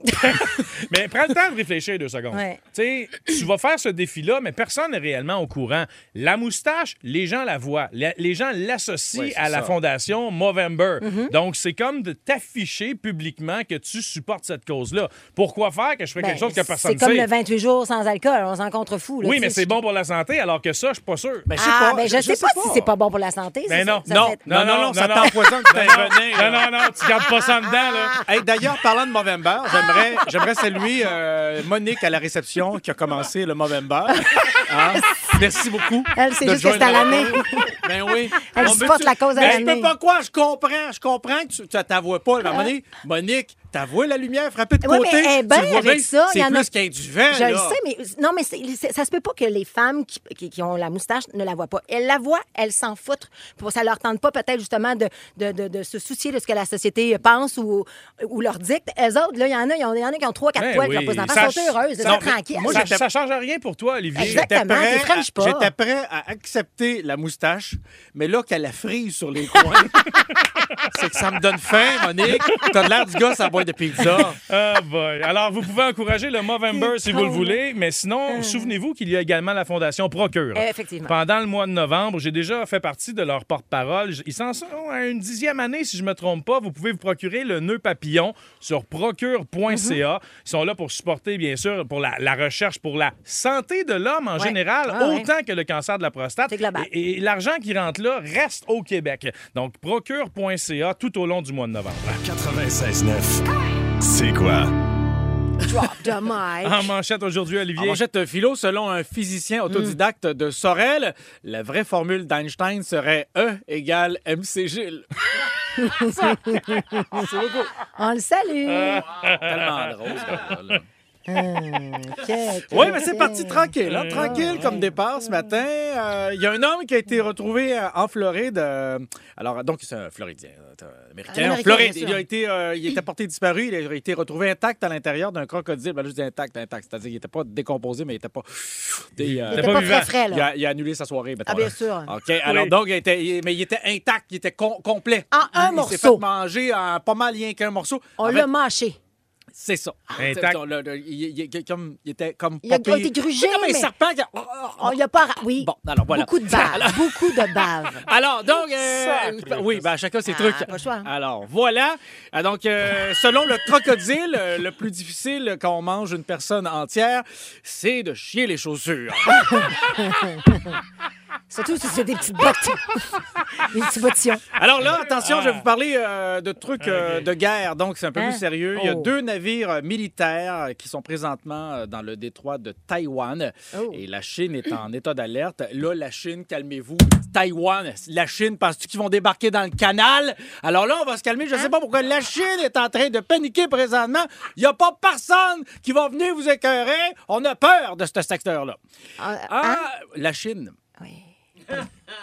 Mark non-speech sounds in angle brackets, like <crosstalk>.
Mais prends le temps de réfléchir deux secondes. Ouais. Tu sais, tu vas faire ce défi-là, mais personne n'est réellement au courant. La moustache, les gens la voient. La- les gens l'associent Ouais, c'est à la ça. fondation Movember. Mm-hmm. Donc, c'est comme de t'afficher publiquement que tu supportes cette cause-là. Pourquoi faire que je fais Ben, quelque chose que personne c'est ne comme le sait? 28 jours sans alcool, on s'en contrefou. là, Oui, tu mais sais, c'est bon pour la santé, alors que ça, je suis pas sûr. Ben, je sais Ah, pas, ben je, sais pas, si c'est pas bon pour la santé. Mais c'est non, ça. Ça Non, fait- non, non, non, ça non. t'empoisonne. tu vas venir, Ah! non, là. non, non, tu gardes pas ça en dedans, Ah! là. Hey, D'ailleurs, parlant de Movember, j'aimerais, j'aimerais saluer euh, Monique à la réception qui a commencé le Movember. Hein? Merci beaucoup. Elle, c'est de juste que c'est joindre la à l'année. cause. Ben oui. Elle On supporte peut-tu- la cause à Mais Je l'année. peux pas croire, je comprends. Je comprends que tu tu- ta voix pas. À un moment donné, Monique, ta voix, la lumière frappée de Oui, côté. mais elle est tu bien le vois avec bien, ça, il y C'est en a- plus qu'un du vent. Je le là. sais, mais non, mais c'est- c'est- ça se peut pas que les femmes qui, qui- qui ont la moustache ne la voient pas. Elles la voient, elles s'en foutent. Pour, ça leur tente pas peut-être justement de, de, de- de se soucier de ce que la société pense ou, ou leur dicte. Elles autres, là, il y en a, il y en a- il y en a qui ont trois, quatre Ben poils, qui oui. n'ont pas d'enfants, Ça- elles sont heureuses, elles ça- sont tranquilles. moi, ça, j'étais- ça change rien pour toi, Olivier. Exact. J'étais Exactement, prêt t'es French à- pas. J'étais prêt à accepter la moustache, mais là, qu'elle la frise sur les coins, <laughs> c'est que ça me donne faim, Monique. T'as de l'air du gars, ça boîte de pizza. Ah boy. Alors, vous pouvez encourager le Movember si vous le voulez, mais sinon, souvenez-vous qu'il y a également la Fondation Procure. Euh, effectivement. Pendant le mois de novembre, j'ai déjà fait partie de leur porte-parole. J- Ils s'en sont à une dixième année, si je me trompe pas. Vous pouvez vous procurer le nœud papillon sur procure.ca. Mhm. Ils sont là pour supporter, bien sûr, pour la, la recherche, pour la santé de l'homme en Ouais. général, Ah, ouais. autant que le cancer de la prostate. C'est global. Et, et l'argent qui rentre là reste au Québec. Donc, procure.ca tout au long du mois de novembre. 96.9. C'est quoi? Drop the mic. Ah. En manchette aujourd'hui, En Olivier. manchette philo, selon un physicien autodidacte de Sorel, la vraie formule d'Einstein serait E égale MC Gilles. On le salue. Ah. Tellement drôle, ce gars-là. Oui, Oui, mais c'est parti tranquille, hein, tranquille comme départ ce matin. Euh, Il y a un homme qui a été retrouvé euh, en Floride. euh, alors, donc, c'est un Floridien, euh, américain. Un En Américain, Floride, bien sûr. il a été, euh, il était porté disparu. Il a été retrouvé intact à l'intérieur d'un crocodile. Ben, là, je dis intact, intact. C'est-à-dire qu'il n'était pas décomposé, mais il n'était pas. Il, euh, Il T'es était pas pas, vivant. très frais, il là. a, il a annulé sa soirée. mettons, Ah, bien là. sûr. OK. Alors, donc, il était, il- mais il était intact, il était com- complet. En un il s'est morceau. fait manger en pas mal rien qu'un morceau. On En fait, l'a mâché. c'est ça. Intact. On l'a- le- il, il- il- comme, il était comme. Il a pas été pire. grugé, C'est comme un mais- Ah. serpent qui a- On y a pas. ra- Oui. Bon, alors voilà. Beaucoup <laughs> de bave. beaucoup de bave. Alors, donc. euh, oui, ben, chacun ses Ah, trucs. pas le choix. Alors, voilà. Ah, Donc, euh, selon le crocodile, euh, le plus difficile quand on mange une personne entière, c'est de chier les chaussures. Surtout si c'est des <laughs> petites bottes. des petits bottillons. Alors là, Ah. attention, je vais vous parler euh, de trucs euh, de guerre, donc c'est un peu Hein? plus sérieux. Il y a Oh. deux navires euh, militaires qui sont présentement euh, dans le détroit de Taïwan Oh. et la Chine est en état d'alerte. Là, la Chine, calmez-vous. Taïwan, la Chine, penses-tu qu'ils vont débarquer dans le canal? Alors là, on va se calmer. Hein? Je ne sais pas pourquoi la Chine est en train de paniquer présentement. Il n'y a pas personne qui va venir vous écœurer. On a peur de ce secteur-là. Ah, Ah, la Chine. Oui. <laughs>